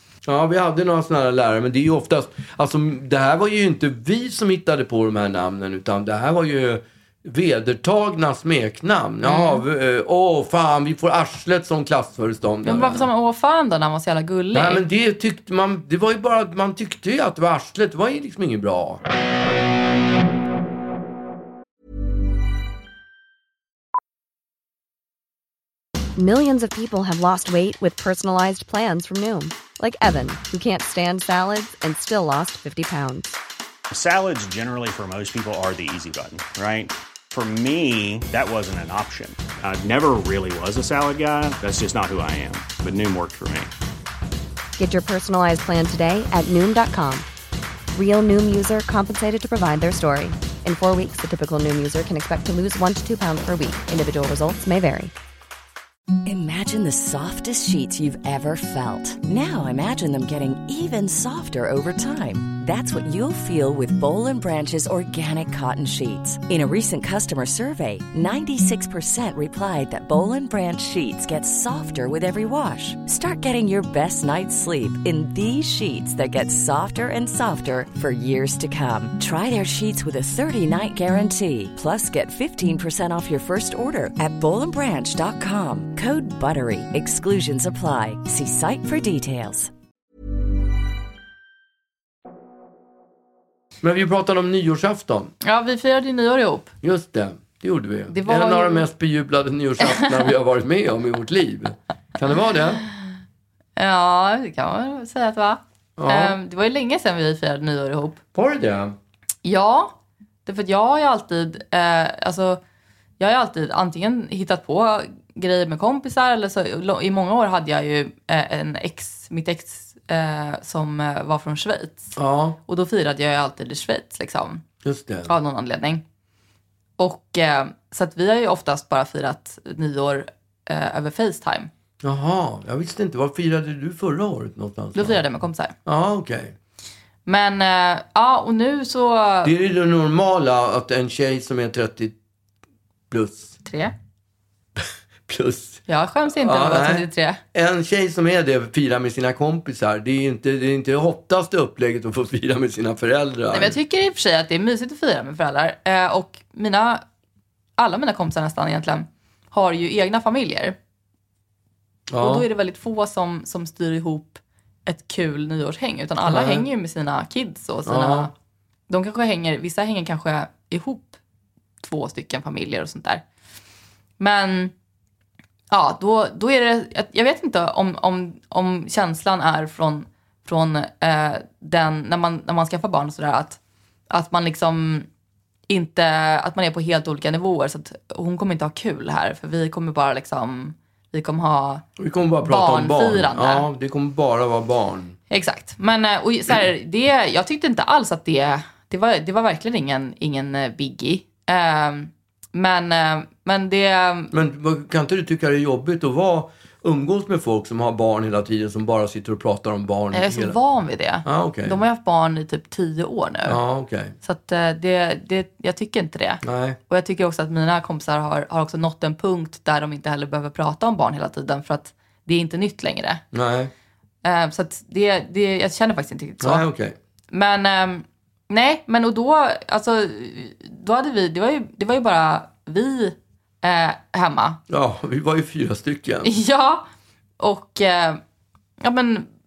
Ja, vi hade några sådana här lärare, men det är ju oftast... Alltså, det här var ju inte vi som hittade på de här namnen, utan det här var ju vedertagna smeknamn. Jaha, Mm. vi- eh, åh fan, vi får arslet som klassföreståndare. Men varför sa man åh fan då när man var så jävla gullig? Nej, men det tyckte man... Det var ju bara att man tyckte ju att det var arslet. Det var ju liksom inget bra. Millions of people have lost weight with personalized plans from Noom, like Evan, who can't stand salads and still lost 50 pounds. Salads, generally, for most people, are the easy button, right? For me, that wasn't an option. I never really was a salad guy. That's just not who I am. But Noom worked for me. Get your personalized plan today at Noom.com. Real Noom user compensated to provide their story. In four weeks, the typical Noom user can expect to lose one to two pounds per week. Individual results may vary. Imagine the softest sheets you've ever felt. Now imagine them getting even softer over time. That's what you'll feel with Bowl and Branch's organic cotton sheets. In a recent customer survey, 96% replied that Bowl and Branch sheets get softer with every wash. Start getting your best night's sleep in these sheets that get softer and softer for years to come. Try their sheets with a 30-night guarantee. Plus, get 15% off your first order at bowlandbranch.com. Code BUTTERY. Exclusions apply. See site for details. Men vi pratade om nyårsafton. Ja, vi firade ju nyår ihop. Just det, det gjorde vi. Det var en av ju- de mest bejublade nyårsaftnar vi har varit med om i vårt liv. Kan det vara det? Ja, det kan man väl säga att det var. Ja. Ehm, det var ju länge sedan vi firade nyår ihop. Var det det? Ja, därför att jag har ju alltid, eh, alltså, jag har ju alltid antingen hittat på grejer med kompisar eller så, i många år hade jag ju eh, en ex, mitt ex eh, som eh, var från Schweiz. Ja, Och då firade jag ju alltid i Schweiz liksom. just det. av någon anledning. Och eh, så att vi har ju oftast bara firat nyår eh, över Facetime. Jaha, jag visste inte. Vad firade du förra året någonstans? Då då? firade jag med kompisar. Ja, okej. Men eh, ja, och nu så... Det är ju det normala att en tjej som är 30 plus Tre. plus. Jag skäms inte Ja, över att vara nej. 33. En tjej som är det firar med sina kompisar. Det är ju inte det, är inte det hottaste upplägget att få fira med sina föräldrar. Nej, men jag tycker i och för sig att det är mysigt att fira med föräldrar. Eh, och mina, alla mina kompisar nästan egentligen har ju egna familjer. Och då är det väldigt få som, som styr ihop ett kul nyårshäng. Utan alla Nej. hänger ju med sina kids och sina... Ja. De kanske hänger, vissa hänger kanske ihop två stycken familjer och sånt där. Men ja, då, då är det... jag- Jag vet inte om, om, om känslan är från, från eh, den, när man, när man skaffar barn och sådär, att, att man liksom inte, att man är på helt olika nivåer. Så att hon kommer inte ha kul här, för vi kommer bara liksom, vi kommer ha Vi kommer bara prata om barn. Barnfirande. Ja, det kommer bara vara barn. Exakt. Men eh, och så här, det, jag tyckte inte alls att det... Det var, det var verkligen ingen, ingen eh, biggie. Ehm, men, eh, men det... Men vad- kan inte du tycka det är jobbigt att vara, umgås med folk som har barn hela tiden, som bara sitter och pratar om barn? Jag är så hela... van vid det. Ja, Ah, okej. De har ju haft barn i typ tio år nu. Ja, okej. Så att, eh, det, det, jag tycker inte det. Nej. Och jag tycker också att mina kompisar har, har också nått en punkt där de inte heller behöver prata om barn hela tiden för att det är inte nytt längre. Nej. Ehm, så att det, det, jag känner faktiskt inte riktigt så. Nej, okej. Men ehm, nej, men och då, alltså, då hade vi, det var ju, det var ju bara vi eh, hemma. Ja, vi var ju fyra stycken. Ja, och eh, ja, men